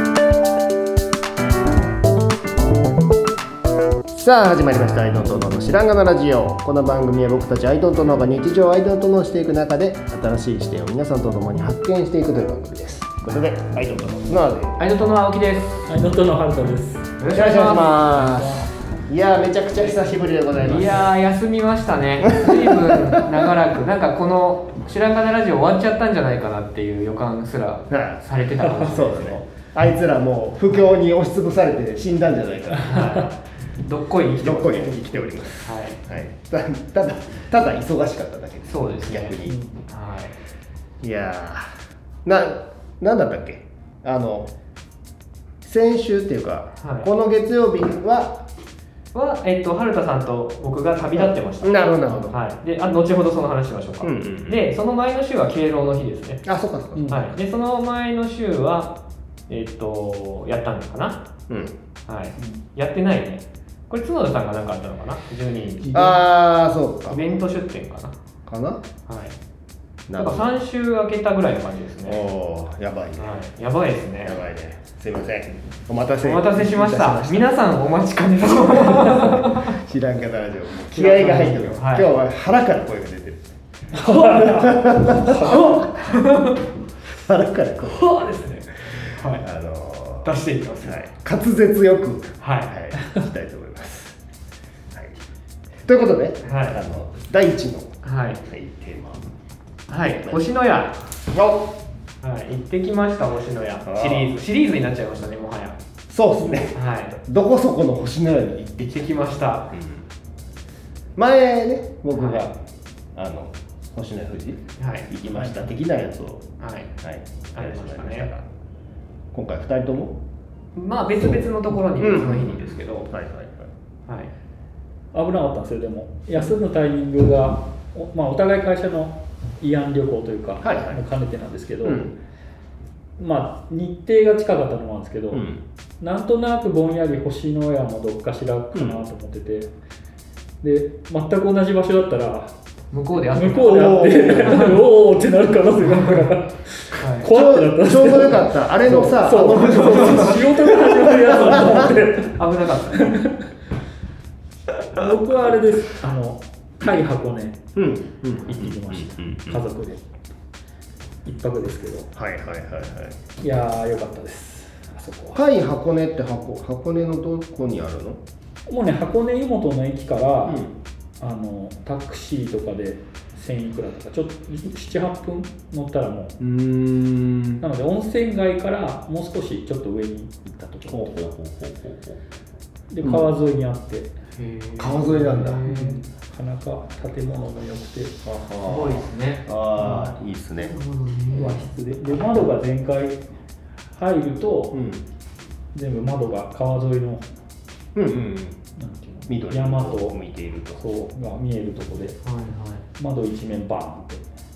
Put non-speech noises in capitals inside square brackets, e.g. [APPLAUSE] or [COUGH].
オさあ始まりました「アイドントノーの知らんがなラジオ」この番組は僕たちアイドントノーが日常をアイドントノーしていく中で新しい視点を皆さんと共に発見していくという番組ですということでアイドントノーなのでよアイドトの青木です。はい、能登のハルトです。ろしくお願いしますいやーめちゃくちゃ久しぶりでございますいやー休みましたね。随分長らくなんかこの白金ラジオ終わっちゃったんじゃないかなっていう予感すらはいされてたかあら。 [LAUGHS] そうだねあいつらもう不況に押しつぶされて死んだんじゃないかどっこい生きてどますこに生きております、はい。はい、たただただ忙しかっただけですそうですね。逆にはい。いやーななんだったっけあの先週っていうか、はいこの月曜日ははえっと春田さんと僕が旅立ってました。なるほどなるほどはい。で、あ後ほどその話しましょうか。うんうんうんで、その前の週は敬老の日ですね。あそっかそっか、うんはい。で、その前の週はえっとやったのかな。うん、はい。やってないね。これ角田さんが何かあったのかな。12日。ああそうかイベント出店かな。かなはい。ななんるかほど三週明けたぐらいの感じですね。おーやばいねはい。やばいですねや。ばいねすいませんお待たおせ待たせしましいた。皆さんお待ちかねの。知らんかったラジオ気合が入ってるよ、はい今日は腹から声が出てる腹から声そうですね。はあのい。出していきます。ーはい、滑舌よくはいい、いきたいと思います、はい、ということで、はいあの第一の、ははい。い、テーマはい。星のや。おはい。行ってきました星のやあーシリーズ。シリーズになっちゃいましたねもはや。そうですねはい。どこそこの星のように行って行ってきました。前ね僕が、はいあの星の富士はい。行きました的なやつをはい。はい、ありましたねやりが今回2人ともまあ別々のところにうんその日にですけど。はいはいはいはい。危なかったんですよ、でも。休むタイミングが、おまあ、お互い会社の慰安旅行というか、はいはいも兼ねてなんですけど、うんまあ、日程が近かったのもあるんですけど、うんなんとなくぼんやり星のやもどっかしらかなと思ってて、で、全く同じ場所だったら、向こうで会って向こうであって、 [LAUGHS] おおーってなる可能性があるから、はい。怖ってなったんですちょうどよかったあれのさそうあのそう仕事が始まるやつだと思って。危なかったね。僕はあれですあのタイ箱根行うんうんってきましたうんうん家族で一泊ですけどはいはいはいはいいやー良かったですあそこははい箱根って箱箱根のどこにあるのもうね箱根湯本の駅から、うんあのタクシーとかで1000いくらとかちょっと78分乗ったらもうーんうなので温泉街からもう少しちょっと上に行ったところでうん川沿いにあって、川沿いなんだへーすなかなか建物も良くてごいですね。ああいいっすね和室でで窓が全開入ると、うん全部窓が川沿いのうんうんなんていうの緑山をと見ているとそうが見えるとこではいは窓一面バーンっ